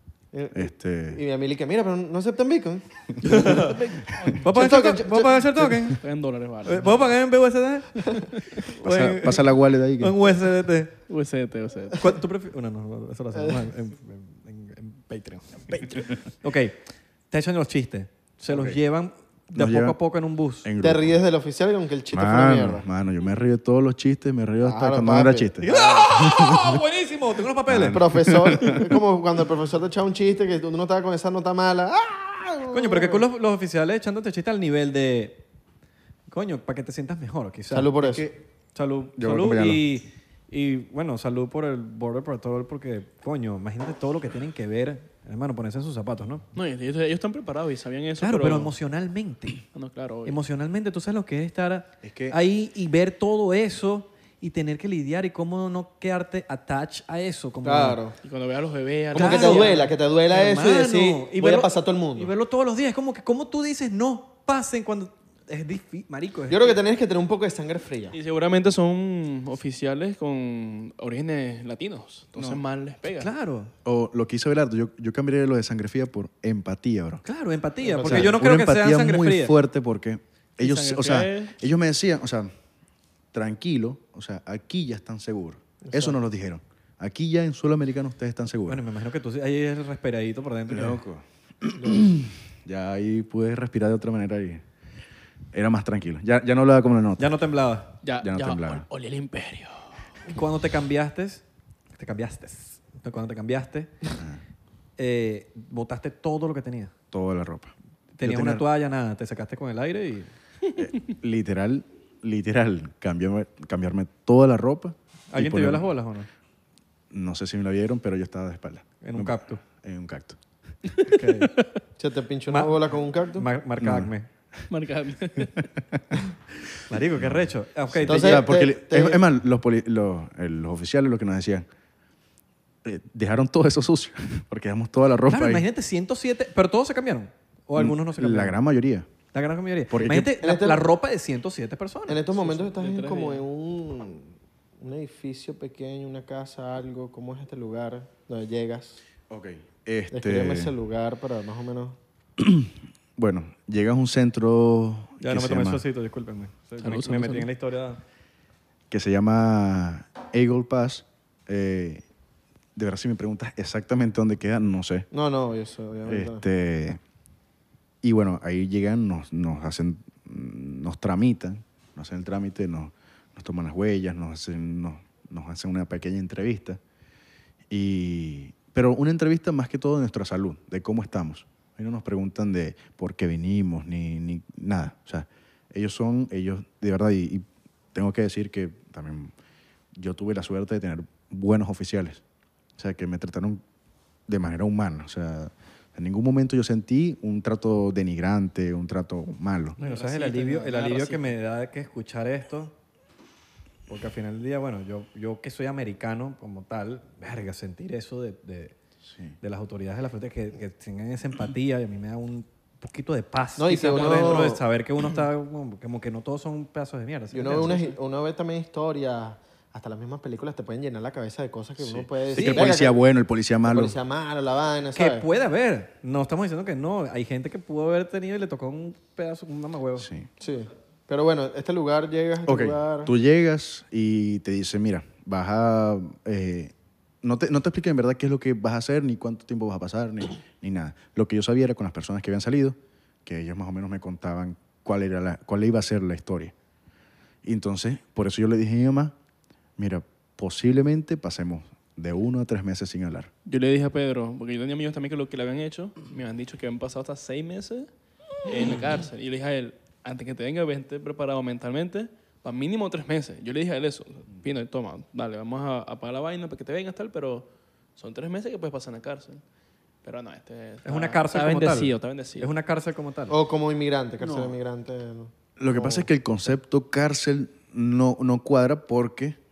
Y- Este, Y mi amiga que mira, pero no aceptan Bitcoin. ¿Puedo Share pagar token, share- ¿Puedo pagar share token? Está En dólares, vale. Eh, ¿Puedo pagar en BUSD? ¿O pasa, en, pasa la wallet ahí. que- o en USDT? UST, UST. ¿Cuál- ¿Tú prefieres? No, no, eso lo hacemos en, en- en- en Patreon. ok, te echan los chistes. Se los llevan de Nos poco llevan a poco en un bus. en Te grupo. ríes del oficial y aunque el chiste fue una Mano, mierda. mano, yo me río de todos los chistes, me río hasta Claro, cuando no era papi. chiste. ¡Ah, buenísimo! Tengo los papeles. El profesor, es como cuando el profesor te echa un chiste que tú no estaba con esa nota mala. ¡Ah! Coño, pero qué cool los, los oficiales echándote chistes al nivel de... Coño, para que te sientas mejor, quizás. Salud por eso. Salud, Yo voy a salud acompañarlo. y, y, bueno, salud por el Border Patrol porque, coño, imagínate todo lo que tienen que ver, hermano, ponerse en sus zapatos, ¿no? No, ellos, ellos están preparados y sabían eso. Ah, Claro, pero emocionalmente. No, claro. obvio. Emocionalmente, tú sabes lo que es estar Es que- ahí y ver todo eso y tener que lidiar y cómo no quedarte attached a eso. Como, Claro. Y cuando veas a los bebés... a Como los- que te duela, que te duela eso y Hermano, decir, voy verlo- a pasar a todo el mundo. Y verlo todos los días. Es como que, ¿cómo tú dices no pasen cuando es difícil? Marico, es- Yo creo que tenías que tener un poco de sangre fría. Y seguramente son oficiales con orígenes latinos. Entonces mal les pega. Claro, O lo que hizo Belardo, yo, yo cambiaría lo de sangre fría por empatía, bro. claro, empatía. Porque O sea, yo no creo una que sean empatía sangre muy fría. fuerte porque ellos, sangre o sea, fría es- ellos me decían, o sea, tranquilo, o sea, aquí ya están seguros. Eso nos lo dijeron. Aquí ya en suelo americano ustedes están seguros. Bueno, me imagino que tú sí- ahí es el respiradito por dentro. Loco. ya ahí pude respirar de otra manera y era más tranquilo. Ya, ya no hablaba como la nota. Ya no temblaba. Ya, Ya ya, no temblaba. ol- olía el imperio. Y Cuando te cambiaste, te cambiaste, cuando te cambiaste, eh, botaste todo lo que tenías. Toda la ropa. Yo Tenías tenía- una toalla, nada, te sacaste con el aire y... Literal, literal, cambiarme, cambiarme toda la ropa. y ¿Alguien te poner- vio las bolas o no? No sé si me la vieron, pero yo estaba de espalda. En un cactus. En un cactus. Se te pinchó una Ma- bola con un cactus. Mar- marca acme. Marca. Marico, qué recho. Ah, ok, te O Entonces- lleva- sea, porque te- li- te- es, es más, los, poli- los, eh, los oficiales lo que nos decían, eh, dejaron todo eso sucio, porque dejamos toda la ropa claro, ahí. imagínate 107, pero todos se cambiaron. O algunos no se cambiaron. La gran mayoría. Mm, La gran mayoría. Porque imagínate que- la, en este- la ropa de 107 personas. En estos momentos estás en tres como días. en un, un edificio pequeño, una casa, algo. ¿Cómo es este lugar donde llegas? Ok. Descríbeme ese Este, lugar para más o menos... bueno, llegas a un centro Ya que, no me se tomé el llama, socito, discúlpenme. Me- Salud, me salud, metí salud. en la historia. que se llama Eagle Pass. eh, de verdad, si me preguntas exactamente dónde queda, no sé. No, no, yo soy... obviamente no. Este, y bueno, ahí llegan, nos, nos hacen, nos tramitan, nos hacen el trámite, nos, nos toman las huellas, nos hacen, nos, nos hacen una pequeña entrevista. Y, pero una entrevista más que todo de nuestra salud, de cómo estamos. Ahí no nos preguntan de por qué vinimos, ni, ni nada. O sea, ellos son, ellos, de verdad, y, y tengo que decir que también yo tuve la suerte de tener buenos oficiales. O sea, que me trataron de manera humana. O sea, en ningún momento yo sentí un trato denigrante, un trato malo. No, y no sabes el Racista, alivio, nada, el nada alivio que racista. me da que escuchar esto. Porque al final del día, bueno, yo, yo que soy americano como tal, verga, sentir eso de, de, de las autoridades de la frontera que, que tengan esa empatía y a mí me da un poquito de paz. No, y quizá que por uno- dentro de saber que uno está como, como que no todos son pedazos de Este, mierda. ¿sí Y uno me ve, entiendes? unas- uno ve también historias, hasta las mismas películas te pueden llenar la cabeza de cosas que uno puede Sí, decir. que el "Verga, policía que- bueno, el policía que el malo. policía malo, la vaina, Que ¿sabes? puede haber. No estamos diciendo que no. Hay gente que pudo haber tenido y le tocó un pedazo, un mamahuevo. Sí. Sí. Pero bueno, este lugar llegas a este Ok, lugar. tú llegas y te dicen, mira, vas a... eh, no, te, no te explica en verdad qué es lo que vas a hacer, ni cuánto tiempo vas a pasar, ni, ni nada. Lo que yo sabía era con las personas que habían salido, que ellos más o menos me contaban cuál, era la, cuál iba a ser la historia. Y entonces, por eso yo le dije a mi mamá, mira, posiblemente pasemos de uno a tres meses sin hablar. Yo le dije a Pedro, porque yo tenía amigos también que lo que le habían hecho, me han dicho que han pasado hasta seis meses en la cárcel. Y yo le dije a él, antes que te venga, vente preparado mentalmente para mínimo tres meses. Yo le dije a él eso, Pino, toma, dale, vamos a, a pagar la vaina para que te vengas tal, pero son tres meses que puedes pasar en la cárcel. Pero no, este... Es una cárcel Está como tal. bendecido, está bendecido. Es una cárcel como tal. O como inmigrante, cárcel de inmigrante. ¿no? Lo que pasa es que el concepto cárcel no, no cuadra porque